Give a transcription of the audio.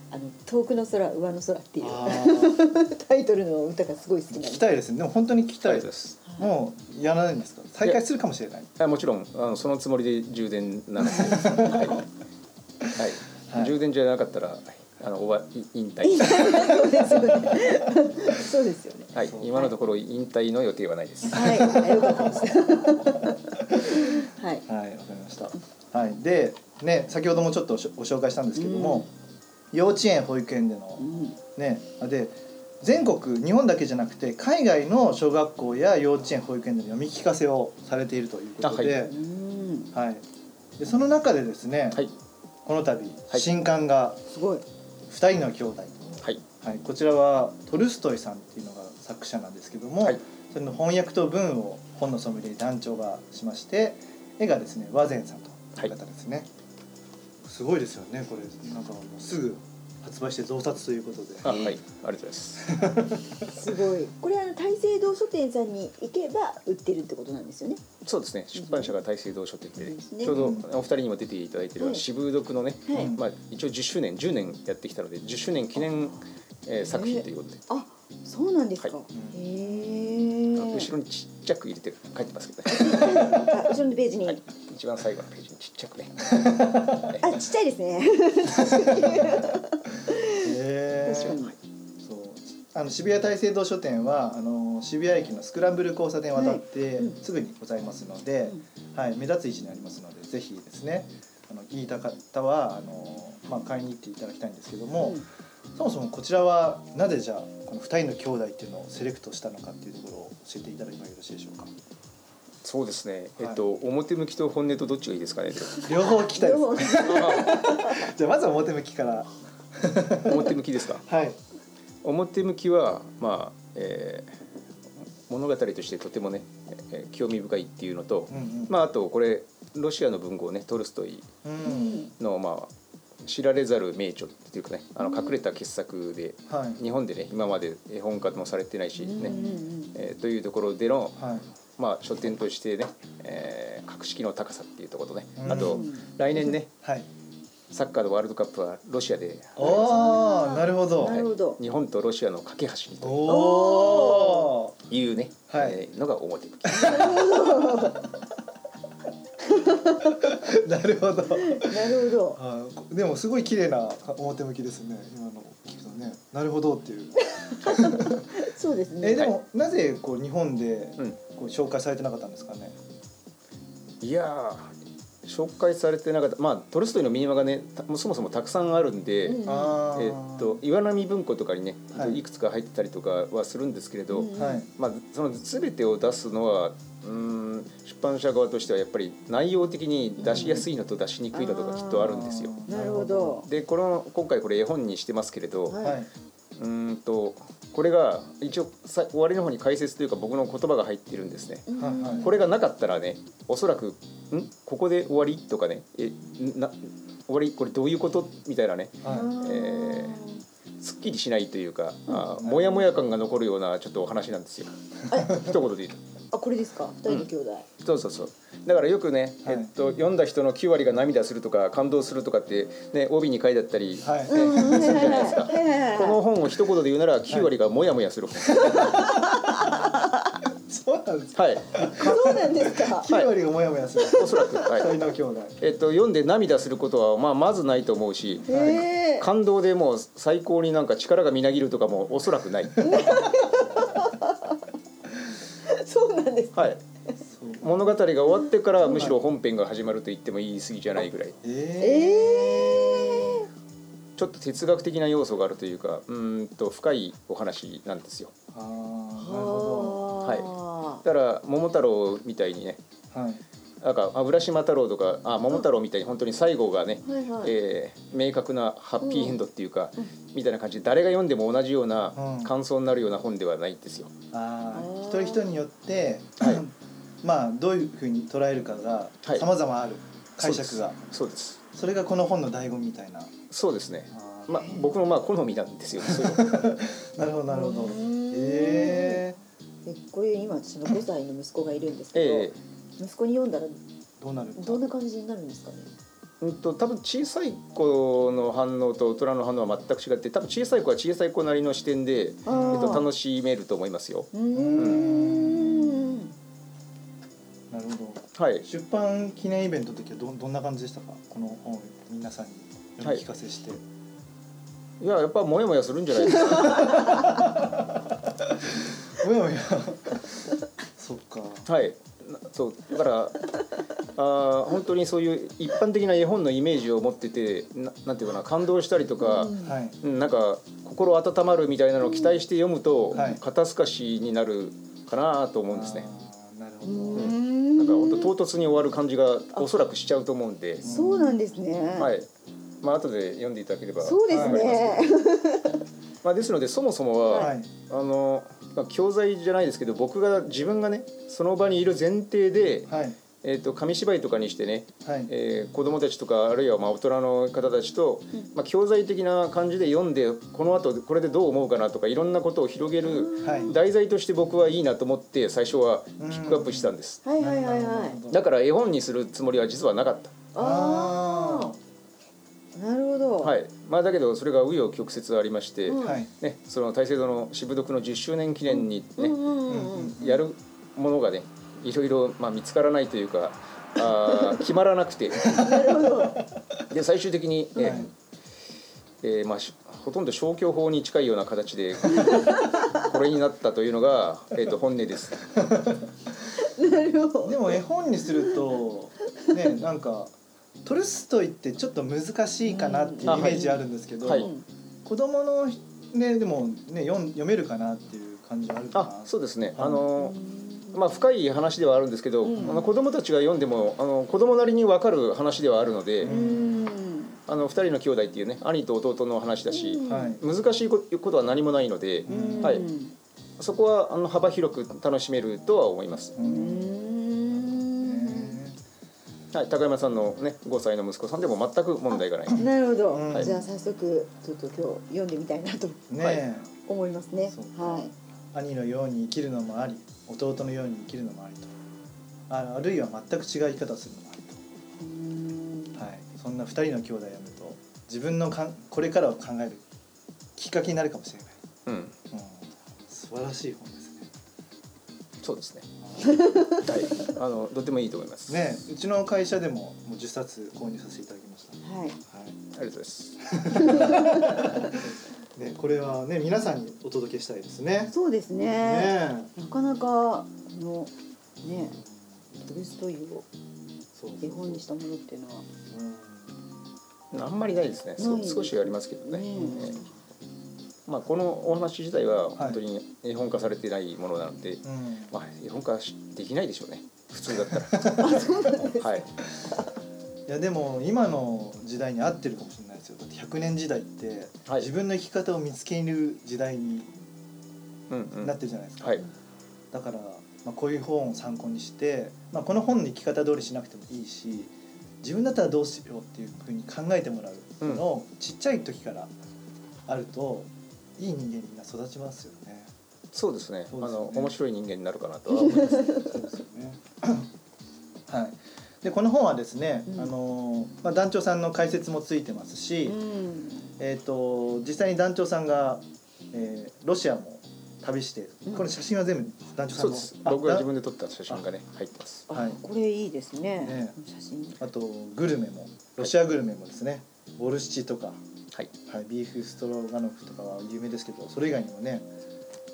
あの遠くの空上の空っていうあータイトルの歌がすごい好きなん聞できすたいですねでも本当に聞きあたりいがとうでございますす。もうやらないんですか再開するかもしれないはい、もちろんあのそのつもりで充電なので、はいはいはい充電じゃなかったらあのおわい引いい退なそうですよね そうですよねはいそう今のところ引退の予定はないです。はいあよかったです はいはいわかりましたはいでね先ほどもちょっとご紹介したんですけども、幼稚園保育園でのうんねで全国日本だけじゃなくて海外の小学校や幼稚園保育園での読み聞かせをされているということで,、うんはいでその中でですね、はいこの度、はい新刊がすごい「二人の兄弟はい」はい、こちらはトルストイさんっていうのが作者なんですけども、はいそれの翻訳と文を本のソムリエ団長がしまして絵がですね和善さんという方ですね、すごいですよねこれなんかもうすぐ発売して増刷ということであはいありがとうございます。すごいこれあの大聖堂書店さんに行けば売ってるってことなんですよねそうですね出版社が大成堂書店そうでですねちょうどお二人にも出ていただいているはい渋読のね、はいうんまあ一応10周年10年やってきたので10周年記念、えー作品ということで。あそうなんですか、はいへえ後ろにちっちゃく入れて書いてますけど、ね、あ後ろのページに、はい一番最後のページにちっちゃくねあちっちゃいですね。へー確かに。そうあの渋谷大聖堂書店はあの渋谷駅のスクランブル交差点を渡って、はいうんすぐにございますので、はい、目立つ位置にありますのでぜひですねあの聞いた方はあの、まあ、買いに行っていただきたいんですけども、そもそもこちらはなぜじゃあこの2人の兄弟っていうのをセレクトしたのかっていうところを教えていただければよろしいでしょうかそうですね、えっと表向きと本音とどっちがいいです かね両方聞きたいででもす じゃあまずは表向きから表向きですかはい表向きはまあ、えー物語としてとてもね、えー興味深いっていうのと、うんうんまああとこれロシアの文豪ねトルストイうんのまあ知られざる名著っていうかねあの隠れた傑作ではい日本でね今まで絵本化もされてないしね、うんうんえーというところでの、はいまあ、書店としてね、えー格式の高さっていうところとねうんあと来年ねはいサッカーのワールドカップはロシアでおーなるほどなるほど日本とロシアの架け橋おとおいうね、はいえーのが表向きー なるほどうんなるほど。あーこでもすごい綺麗な表向きですね今の聞くとねなるほどっていうそうですえね。でもなぜこう日本でうんこう紹介されてなかったんですかねいやー紹介されてなかったまあトルストイの民話がねたもうそもそもたくさんあるんで、うんあーえっと岩波文庫とかにね、はいい、くつか入ってたりとかはするんですけれど、うんはいまあ、その全てを出すのはうーん出版社側としてはやっぱり内容的に出しやすいのと出しにくいのとかきっとあるんですよ。あーなるほど。でこの今回これ絵本にしてますけれど、ははいうんーんとこれが一応さ終わりの方に解説というか僕の言葉が入ってるんですね。うんはいはいこれがなかったらねおそらく「んここで終わり?」とかね「えんな終わりこれどういうこと?」みたいなねあはーえすっきりしないというか、あーうんモヤモヤ感が残るようなちょっとお話なんですよ。 一言で言うとあこれですか。二人の兄弟。そうそうそうだからよくね、はいえっと、読んだ人の9割が涙するとか感動するとかって、ね、帯に書いてあったり、はいねうんうんはいするじゃないですか。はいはいはい この本を一言で言うなら9割がモヤモヤする本。いそうなんですはい、そうなんですか。 9割がモヤモヤするおそらく、はい二人の兄弟えっと、読んで涙することは、まあ、まずないと思うし、へえ。感動でもう最高になんか力がみなぎるとかもおそらくない。そうなんです。はい、そう物語が終わってからむしろ本編が始まると言っても言い過ぎじゃないぐらいえええ。ちょっと哲学的な要素があるというかうーんと深いお話なんですよーあーなるほはだから桃太郎みたいにねどはいなんかあ浦島太郎とかあ桃太郎みたいに本当に最後がね、はいはい。えー明確なハッピーエンドっていうか、みたいな感じで誰が読んでも同じようなうん感想になるような本ではないんですよ。あああー一人一人によって、はい まあどういうふうに捉えるかがはい様々ある、解釈がそうですそれがこの本の醍醐味みたいなそうですね。あーまあ僕のまあ好みなん ですよ。それはなるほどなるほどうーんええでこれ今私の5歳の息子がいるんですけど、え息子に読んだらどうなるかどんな感じになるんですかね。えうんと多分小さい子の反応と大人の反応は全く違って多分小さい子は小さい子なりの視点で、えっあーと、楽しめると思いますよ。うーん。なるほどはい出版記念イベントの時はどんどんな感じでしたかこの本を皆さんに読み聞かせして、いややっぱモヤモヤするんじゃないですか。おやおやそっかはい。なそうだからあー本当にそういう一般的な絵本のイメージを持っててななんていうかな感動したりとか、うんはいうんなんか心温まるみたいなのを期待して読むと、はい肩透かしになるかなと思うんですね。あーなるほうど、ーなんんか本当唐突に終わる感じがおそらくしちゃうと思うんで、そうなんですね。はい。まあ後で読んでいただければ。そうですね。まあですのでそもそもは、はいあのまあ教材じゃないですけど僕が自分がねその場にいる前提で、はいえっ、と紙芝居とかにしてね、はいえー子供たちとかあるいはまあ大人の方たちと、まあ教材的な感じで読んでこの後これでどう思うかなとかいろんなことを広げるはい題材として僕はいいなと思って最初はピックアップしたんです。はいはいはいはなるい。ほどだから絵本にするつもりは実はなかった。ああ。なるほど。はい。まあだけどそれが紆余曲折ありまして、うんはいね、その大聖堂の渋読の10周年記念にうんね、うんうんうん。やるものがね、いろいろまあ見つからないというか、あー 決まらなくて、なるほど。で最終的に、えはいえーまあしほとんど消去法に近いような形 でこれになったというのがえっ、と本音です。なるほど。でも絵本にするとねなんかトルストイってちょっと難しいかなっていうイメージあるんですけど、うんはういん子供のねでもね読ん読めるかなっていう感じはあるかなあ、そうですね。うんあのまあ深い話ではあるんですけど、うんあの子供たちが読んでもあの子供なりにわかる話ではあるので、ううーん。あの二人の兄弟っていうね兄と弟の話だし、うんはい難しいこことは何もないので、うんはいうそこはあの幅広く楽しめるとは思います。うーんん。はい、高山さんのね5歳の息子さんでも全く問題がない。なるほど、うんじゃあ早速ちょっと今日読んでみたいなとねえ、思いますねそう。は兄のように生きるのもあり弟のように生きるのもありとああるいは全く違う生き方をするのもありい。うーんと、はい、そんな2人の兄弟を読むと自分のかんこれからを考えるきっかけになるかもしれない、うん、うん、素晴らしい本ですねそうですね。はい、あのとてもいいと思います。ねえうちの会社でももう10冊購入させていただきましはい。た、はありがとうございます。い、でこれはね皆さんにお届けしたいですねそうですね。ねえなかなかこのねドレストイをそう絵本にしたものっていうのはあんまりないですね。なそい少しありますけどね。ねええまあこのお話自体は本当に絵本化されてないものなので、うん、うんまあ絵本化しできないでしょうね。普通だったら。はい。いやでも今の時代に合ってるかもしれないですよだって100年時代ってはい自分の生き方を見つける時代にうんうん。なってるじゃないですか、はい。だから、まあ、こういう本を参考にして、まあ、この本の生き方通りしなくてもいいし自分だったらどうしようっていうふうに考えてもらうのをちっちゃい時からあるといい人間にみんな育ちますよね。そうですね。そうですねあの面白い人間になるかなとは思います。そうですよねはいでこの本はですね、うんあのまあ、団長さんの解説もついてますし、うんえー、と実際に団長さんが、えーロシアも旅してうんこの写真は全部団長さそんうのです。あ僕だが自分で撮った写真がね入ってます。あはいこれいいですねね写真あとグルメもロシアグルメもですねボルシチとか、はい。はい、ビーフストロガノフとかは有名ですけどそれ以外にもね